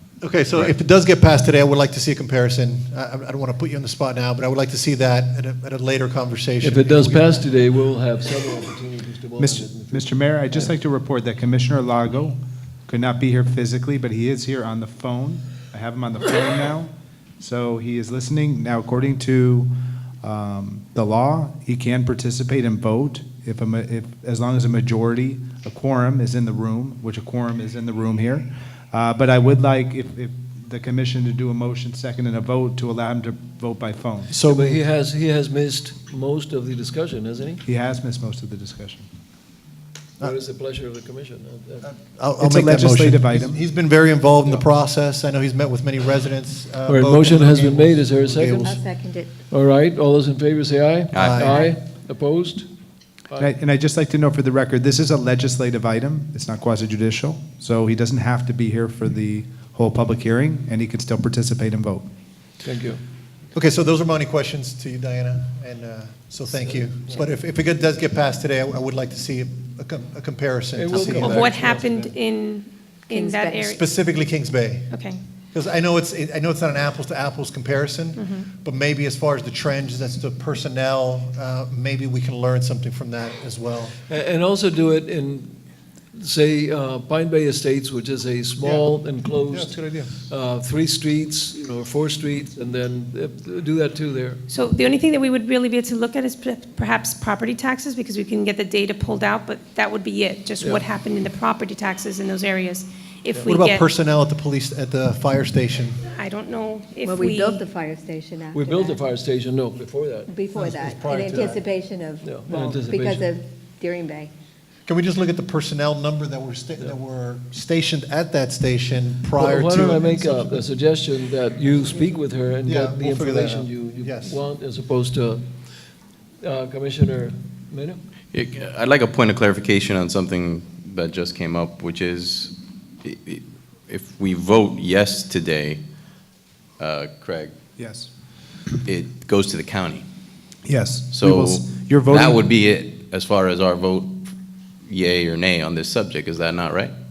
Okay, so if it does get passed today, I would like to see a comparison. I, I I don't want to put you on the spot now, but I would like to see that at a, at a later conversation. If it does pass today, we'll have several opportunities to vote on it. Mr. Mr. Mayor, I'd just like to report that Commissioner Lago could not be here physically, but he is here on the phone. I have him on the phone now, so he is listening. Now, according to um, the law, he can participate and vote if, a ma- if, as long as a majority, a quorum is in the room, which a quorum is in the room here. Uh, But I would like, if, if the commission to do a motion second and a vote to allow him to vote by phone. So, but he has, he has missed most of the discussion, hasn't he? He has missed most of the discussion. What is the pleasure of the commission? Uh, uh, I'll, I'll It's a make that motion. legislative item. He's been very involved in the process. I know he's met with many residents. uh, All right, both motion in has been Gables- made. Is there a second? Gables. I'll second it. All right, all those in favor say uh, aye. Aye. Aye, opposed? And I- And I'd just like to know for the record, this is a legislative item, it's not quasi-judicial, so he doesn't have to be here for the whole public hearing, and he can still participate and vote. Thank you. Okay, so those are my only questions to you, Diana, and uh, so thank you. But if, if it get- does get passed today, I I would like to see a com- a comparison. It to will see come that- back. Of what happened in, in Kings that Bay. area? Specifically Kings Bay. Okay. Because I know it's, I know it's not an apples-to-apples Mm-hmm. comparison, but maybe as far as the trends, that's the personnel, uh, maybe we can learn something from that as well. A- And also do it in, say, uh, Pine Bay Estates, which is a small enclosed, good idea. uh, three streets, you know, or four streets, and then uh, do that too there. So the only thing that we would really be able to look at is per- perhaps property taxes, because we can get the data pulled out, but that would be it, just what Yeah. happened in the property taxes in those areas. If we What about get, personnel at the police, at the fire station? I don't know if Well, we we, built the fire station after We built the that. fire station, no, before that. Before that, prior in to that. anticipation of, Yeah, in well, because anticipation. of Deering Bay. Can we just look at the personnel number that were, sta- that were stationed at that station prior to? Why don't I make a, a suggestion that you speak with her and Yeah, get the we'll figure that information you, out. you Yes. want, as opposed to uh, Commissioner Mena? Yeah, I'd like a point of clarification on something that just came up, which is, i- i- if we vote yes today, uh, Craig, Yes. it goes to the county. Yes. We will So s- You're that would voting, be it as far as our vote yay or nay on this subject, is that not right?